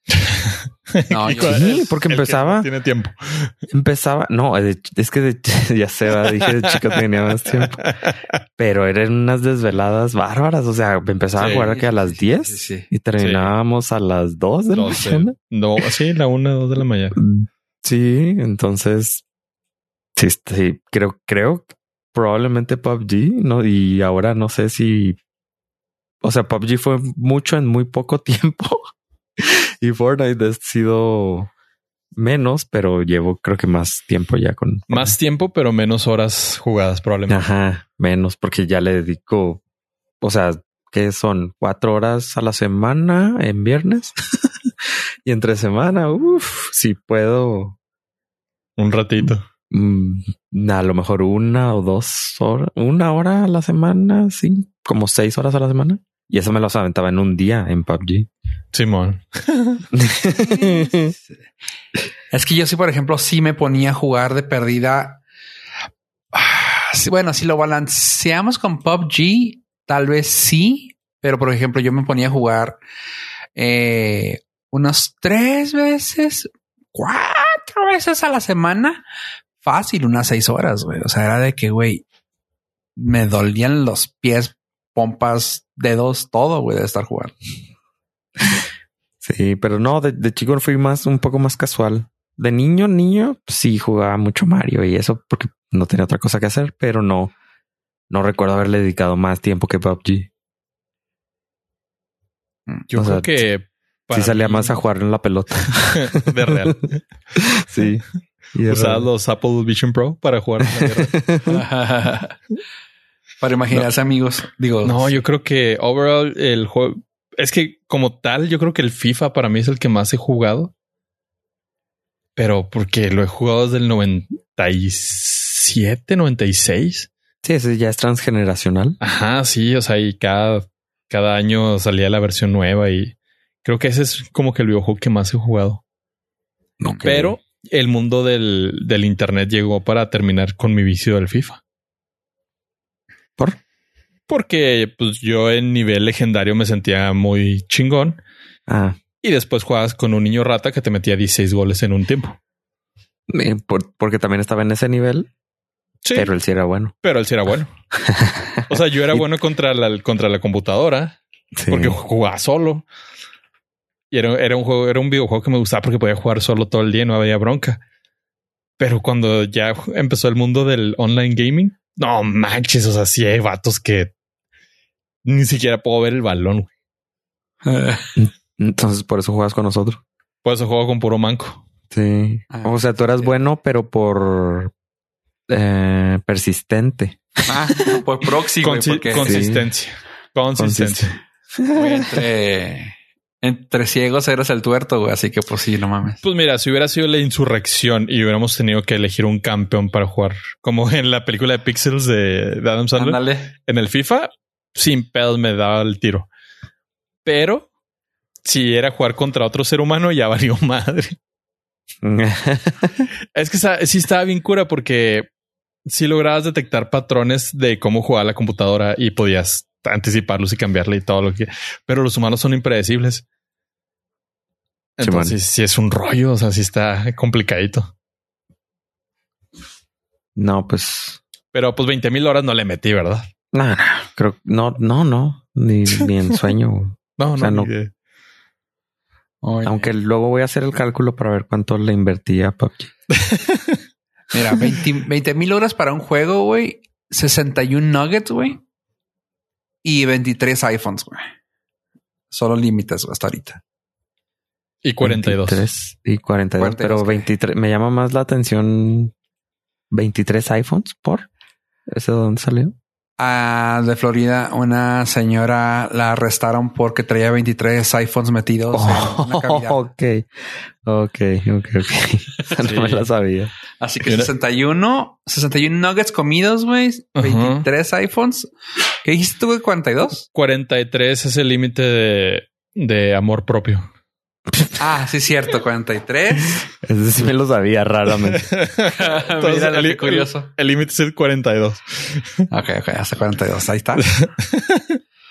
No, ¿Y yo- Sí, porque empezaba- no Tiene tiempo. Empezaba, no, es que de- ya se va, dije de chico tenía más tiempo, pero eran unas desveladas bárbaras. O sea, empezaba Sí, a jugar que a las sí, sí, 10 sí, sí. y terminábamos a las 2 de la 12. mañana. No, sí, la una, dos de la mañana. Sí, entonces sí, sí, creo, creo probablemente PUBG, no, y ahora no sé si, o sea, PUBG fue mucho en muy poco tiempo. y Fortnite ha sido menos, pero llevo creo que más tiempo ya con Más tiempo, pero menos horas jugadas probablemente. Ajá, menos porque ya le dedico, o sea, que son cuatro horas a la semana en viernes y entre semana, uff, si puedo Un ratito. Mm, a lo mejor una o dos horas, una hora a la semana, sí, como seis horas a la semana. Y eso me los aventaba en un día en PUBG. Simón. Es que yo sí, por ejemplo, sí me ponía a jugar de perdida. Ah, bueno, si lo balanceamos con PUBG, tal vez sí, pero por ejemplo, yo me ponía a jugar eh, unas tres veces, cuatro veces a la semana, fácil, unas seis horas, güey. O sea, era de que, güey, me dolían los pies, pompas, dedos, todo, güey, de estar jugando. Sí, pero no, de, de chico fui más, un poco más casual. De niño, niño, sí jugaba mucho Mario y eso porque no tenía otra cosa que hacer, pero no, no recuerdo haberle dedicado más tiempo que PUBG. Yo O creo sea, que Sí salía mí- más a jugar en la pelota. de real. Sí. Usaba los Apple Vision Pro para jugar. en la guerra. Para imaginarse amigos, digo, No, yo creo que overall el juego es que como tal, yo creo que el FIFA para mí es el que más he jugado. Pero porque lo he jugado desde el 97, 96. Sí, ese ya es transgeneracional. Ajá, sí, o sea, y cada, cada año salía la versión nueva y creo que ese es como que el videojuego que más he jugado. Ok. Pero el mundo del, del internet llegó para terminar con mi vicio del FIFA. ¿Por? Porque pues yo en nivel legendario me sentía muy chingón Ah, y después jugabas con un niño rata que te metía 16 goles en un tiempo. por- porque también estaba en ese nivel, Sí, pero pero, él sí era bueno. él sí era bueno. O sea, yo era bueno contra la, contra la computadora Sí. porque jugaba solo. Y era, era un juego, era un videojuego que me gustaba porque podía jugar solo todo el día y no había bronca. Pero cuando ya empezó el mundo del online gaming, no manches, o sea, sí hay vatos que ni siquiera puedo ver el balón. güey. Entonces por eso juegas con nosotros. Por eso juego con puro manco. Sí. Ah, o sea, tú eras bueno, pero por eh, persistente. Ah, por proxy, güey, Consi- porque consistencia. Consistencia. entre, entre ciegos eres el tuerto, güey. Así que pues sí, no mames. Pues mira, si hubiera sido la insurrección y hubiéramos tenido que elegir un campeón para jugar, como en la película de Pixels de, de Adam Sandler, Ándale. en el FIFA, sin pedos me daba el tiro. Pero si era jugar contra otro ser humano, ya valió madre. Es que sí estaba bien cura porque si lograbas detectar patrones de cómo jugaba la computadora y podías anticiparlos y cambiarle y todo lo que, pero los humanos son impredecibles. Entonces, sí es un rollo, o sea, sí está complicadito. no, pues Pero pues 20 mil horas no le metí, ¿verdad? no, no, creo no, no, no, ni, ni en sueño. No, O sea, no, no. ni de- Oye, Aunque luego voy a hacer el cálculo para ver cuánto le invertí a PUBG. Mira, 20 mil horas para un juego, güey. 61 nuggets, güey. Y 23 iPhones, güey. Solo límites hasta ahorita. Y 42. 23 y 42, 42, pero ok. 23 me llama más la atención 23 iPhones por ese de dónde salió. Ah, de Florida, una señora la arrestaron porque traía 23 iPhones metidos en una cavidad. ok, ok, ok, ok. Esa Sí. No me la sabía. Así que Mira. 61, 61 nuggets comidos, güey. Ajá. 23 iPhones. ¿Qué dijiste tú, güey? 42. 43 es el límite de, de amor propio. Ah, sí, cierto. 43. Ese sí me lo sabía raramente. Mira, el- curioso. El límite es el 42. Ok, ok, hasta 42. Ahí está.